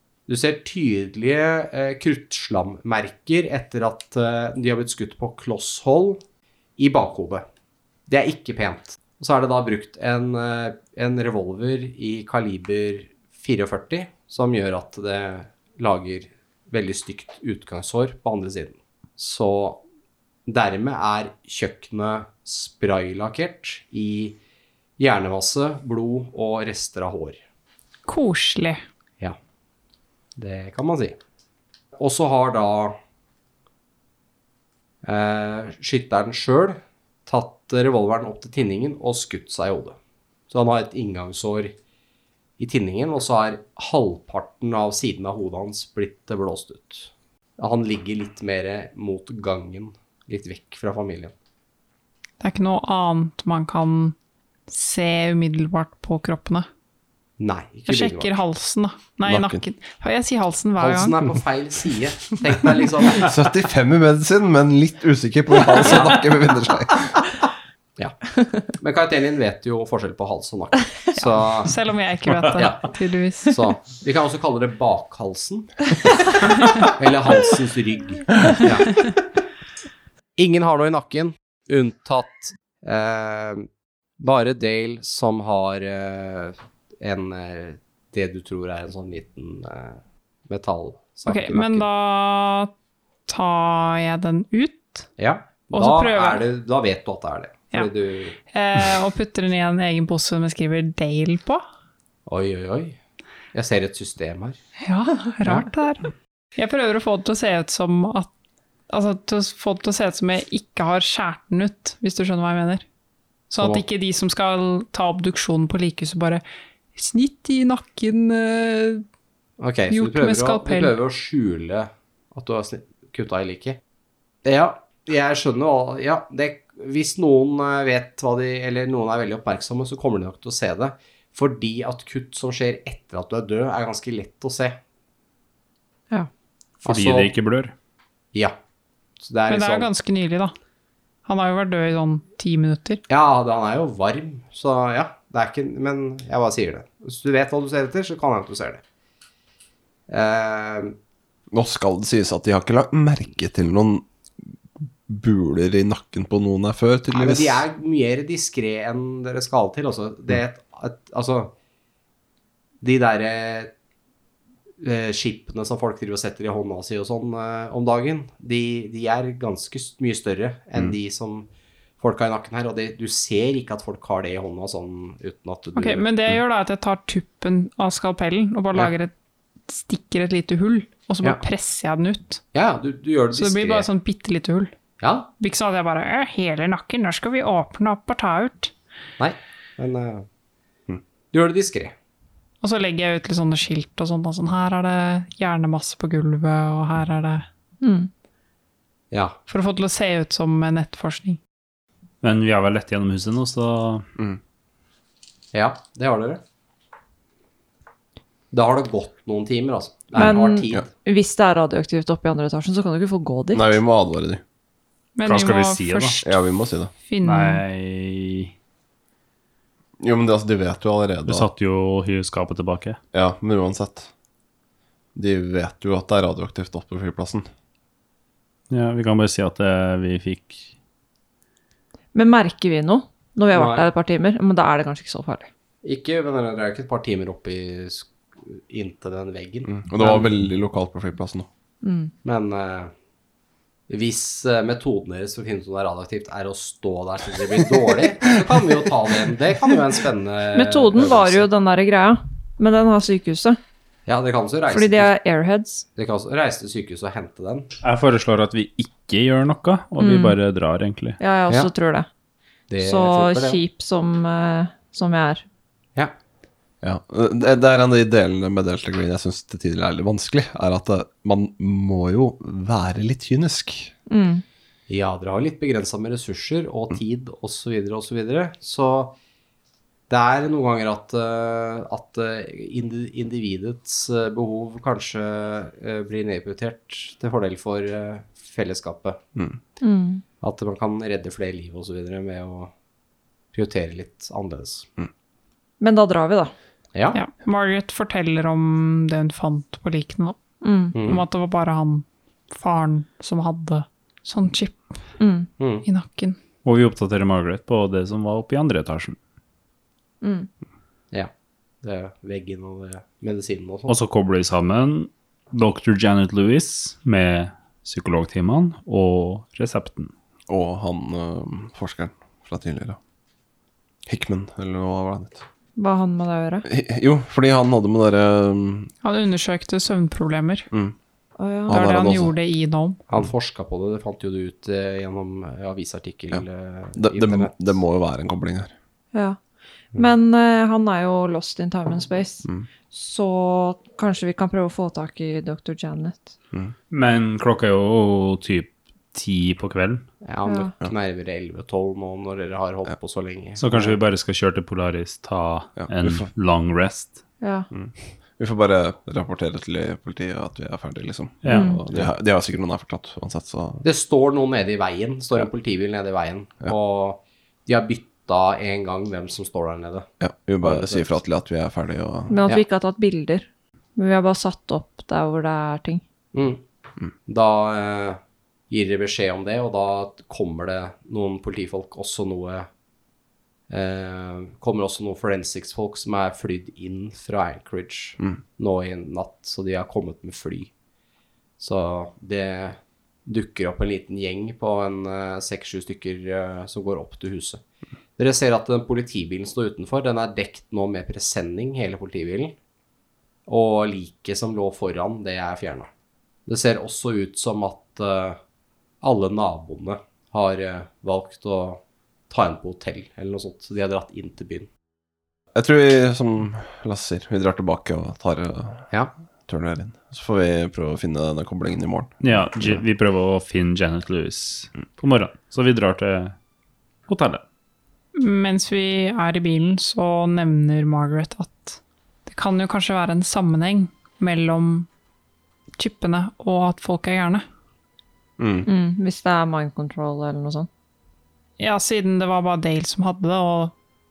Du ser tydelige eh, kruttslammerker etter at eh, de har blitt skutt på klosshold i bakhodet. Det er ikke pent. Og så er det da brukt en, eh, en revolver i kaliber 44, som gjør at det lager veldig stygt utgangshår på andre siden. Så dermed er kjøkkenet spraylakkert i hjernemasse, blod og rester av hår. Koselig. Ja, det kan man si. Og så har da eh, skytteren sjøl tatt revolveren opp til tinningen og skutt seg i hodet. Så han har et inngangssår i tinningen, og så er halvparten av siden av hodet hans blitt eh, blåst ut. Han ligger litt mer mot gangen, litt vekk fra familien. Det er ikke noe annet man kan se umiddelbart på kroppene. Nei, ikke Jeg umiddelbart. sjekker halsen, da. Nei, Nakken. nakken. Jeg sier halsen hver Halsen gang. er på feil side. Tenk deg liksom 75 i medisin, men litt usikker på hva som nakken befinner seg. Ja. Men karakteren din vet jo forskjell på hals og nakke, så Selv om jeg ikke vet det, Ja. tydeligvis. Så, vi kan også kalle det bakhalsen. Eller halsens rygg. Ja. Ingen har noe i nakken, unntatt eh, bare Dale som har eh, en eh, Det du tror er en sånn liten eh, metallsak Ok, i nakken. men da tar jeg den ut ja, og da, så prøver er det, da vet du at det er det. Ja. Fordi du eh, og putter den i en egen pose som jeg skriver Dale på. Oi, oi, oi. Jeg ser et system her. Ja, rart det her. Jeg prøver å få det til å se ut som at Altså til å få det til å se ut som jeg ikke har skåret den ut, hvis du skjønner hva jeg mener. Sånn at Sånn. ikke de som skal ta obduksjonen på likehuset, bare Snitt i nakken eh, Ok, så du Gjort prøver, å, med du skalpell. prøver å skjule at du har sni- kutta i liket? Ja, jeg skjønner hva Ja, det, hvis noen eh, vet hva de Eller noen er veldig oppmerksomme, så kommer de nok til å se det. Fordi at kutt som skjer etter at du er død, er ganske lett å se. Ja. Fordi Altså- det ikke blør. Ja. Så det er Men det er jo liksom ganske nylig, da. Han har jo vært død i sånn ti minutter. Ja, det- han er jo varm, så ja. Det er ikke Men jeg bare sier det. Hvis du vet hva du ser etter, så kan det hende du ser det. Eh, Nå skal det sies at de har ikke lagt merke til noen buler i nakken på noen her før, Nei, men tydeligvis. de er mer diskré enn dere skal til. Altså, det er et, et, altså De derre eh, skipene som folk driver og setter i hånda si og sånn eh, om dagen, de, de er ganske s- mye større enn de som folk har i nakken her. Og det, du ser ikke at folk har det i hånda sånn uten at du Ok, Men det jeg gjør da at jeg tar tuppen av skalpellen og Ja. bare lager et, stikker et lite hull, og så bare Ja. presser jeg den ut. Ja, du, du gjør det Så det blir diskré. bare sånn bitte lite hull. Ja, Det blir ikke sånn at jeg bare «Øh, Hele nakken, når skal vi åpne opp og ta ut? nei. Men eh, gjør det diskré. Og så legger jeg ut litt sånne skilt og sånt. og Sånn, her er det hjernemasse på gulvet, og her er det Mm. Ja. For å få det til å se ut som nettforskning. Men vi har vel lett gjennom huset nå, så ja, det har dere. Da har det gått noen timer, altså. Det er Men- hard tid. Ja. Hvis det er radioaktivt oppe i andre etasjen, så kan du ikke få gå dit. Nei, vi må advare de. Men Hva vi skal må vi si, da? først Ja, vi må si det. Mm. finne Nei Jo, men det, altså, de vet jo allerede. da. Du satte jo skapet tilbake. Ja, men uansett. De vet jo at det er radioaktivt oppe på flyplassen. Ja, vi kan bare si at eh, vi fikk Men merker vi noe når vi har vært Nei. der et par timer? Men da er det kanskje ikke så farlig. Ikke, men dere er jo ikke et par timer oppe i sk- inntil den veggen. Og det var veldig lokalt på flyplassen nå. Men eh, hvis eh, metoden deres for å finne ut om det er radioaktivt, er å stå der til det blir dårlig, så kan vi jo ta det. Det kan jo være en spennende Metoden var jo øvelse. den der greia, men den har sykehuset. Ja, dere kan også reise, Fordi de er airheads. dere kan også reise til sykehuset og hente den. Jeg foreslår at vi ikke gjør noe, og vi bare drar, egentlig. Ja, jeg også tror det. Det Så funker, det. kjip som, eh, som jeg er. Ja. Ja. Eh, Det, det er en av de delene med Delta Green jeg syns til tider er litt vanskelig, er at eh, man må jo være litt kynisk. ja, dere har litt begrensa med ressurser og tid osv. osv. Så, videre, og så, videre. så det er noen ganger at, eh, at eh, indi- individets eh, behov kanskje eh, blir nedprioritert til fordel for eh, fellesskapet. Mm. At man kan redde flere liv osv. med å prioritere litt annerledes. Men da drar vi, da. Ja. ja. Margaret forteller om det hun fant på likene, da. Mm. Om at det var bare han, faren, som hadde sånn chip Mm. Mm. i nakken. Og vi oppdaterer Margaret på det som var oppe i andre etasjen. ja. Det er veggen og det, medisinen og Og sånn. så kobler vi sammen Dr. Janet Lewis med psykologtimene og resepten. Og han eh, forskeren fra tidligere. Hickman, eller hva var det han het? Hva han med det å gjøre? Hi- Jo, fordi han hadde med dere mm, Han undersøkte søvnproblemer. Å ja. Det Han er er det han han også. gjorde i Nome. Han forska på det, det fant jo du ut eh, gjennom eh, avisartikkel eh, det, det, internett. det må jo være en kobling her. ja. Men eh, han er jo lost in time and space, så kanskje vi kan prøve å få tak i dr. Janet. Men klokka er jo typ ti på kvelden, Ja, men det knerver 11-12 nå når dere har holdt på så lenge. så kanskje vi bare skal kjøre til Polaris, ta Ja, en vi får- long rest. Ja. Vi får bare rapportere til politiet at vi er ferdige, liksom. Ja. Og De, har, de har sikkert noen her fortsatt, uansett, så Det står noen nede i veien. Det står en politibil nede i veien. Og de har bytta en gang hvem som står der nede. ja, vi bare sier fra til at vi er ferdige og Men at Ja. vi ikke har tatt bilder. Men vi har bare satt opp der hvor det er ting. Mm. Da eh, gir dere beskjed om det, og da kommer det noen politifolk, også noe eh, Kommer også noen forensics-folk som er flydd inn fra Anchorage nå i natt, så de har kommet med fly. Så det dukker opp en liten gjeng på en seks-sju stykker eh, som går opp til huset. Dere ser at den politibilen står utenfor. Den er dekt nå med presenning, hele politibilen. Og liket som lå foran, det er fjerna. Det ser også ut som at eh, alle naboene har eh, valgt å ta inn på hotell eller noe sånt. Så de har dratt inn til byen. Jeg tror vi, som Lasse sier, vi drar tilbake og tar eh, Ja. turen her inn. Så får vi prøve å finne denne koblingen i morgen. Ja, J- vi prøver å finne Janet Lewis på morgenen, så vi drar til hotellet. Mens vi er i bilen, så nevner Margaret at det kan jo kanskje være en sammenheng mellom chipene og at folk er gærne. Mm, hvis det er mind control eller noe sånt. Ja, siden det var bare Dale som hadde det, og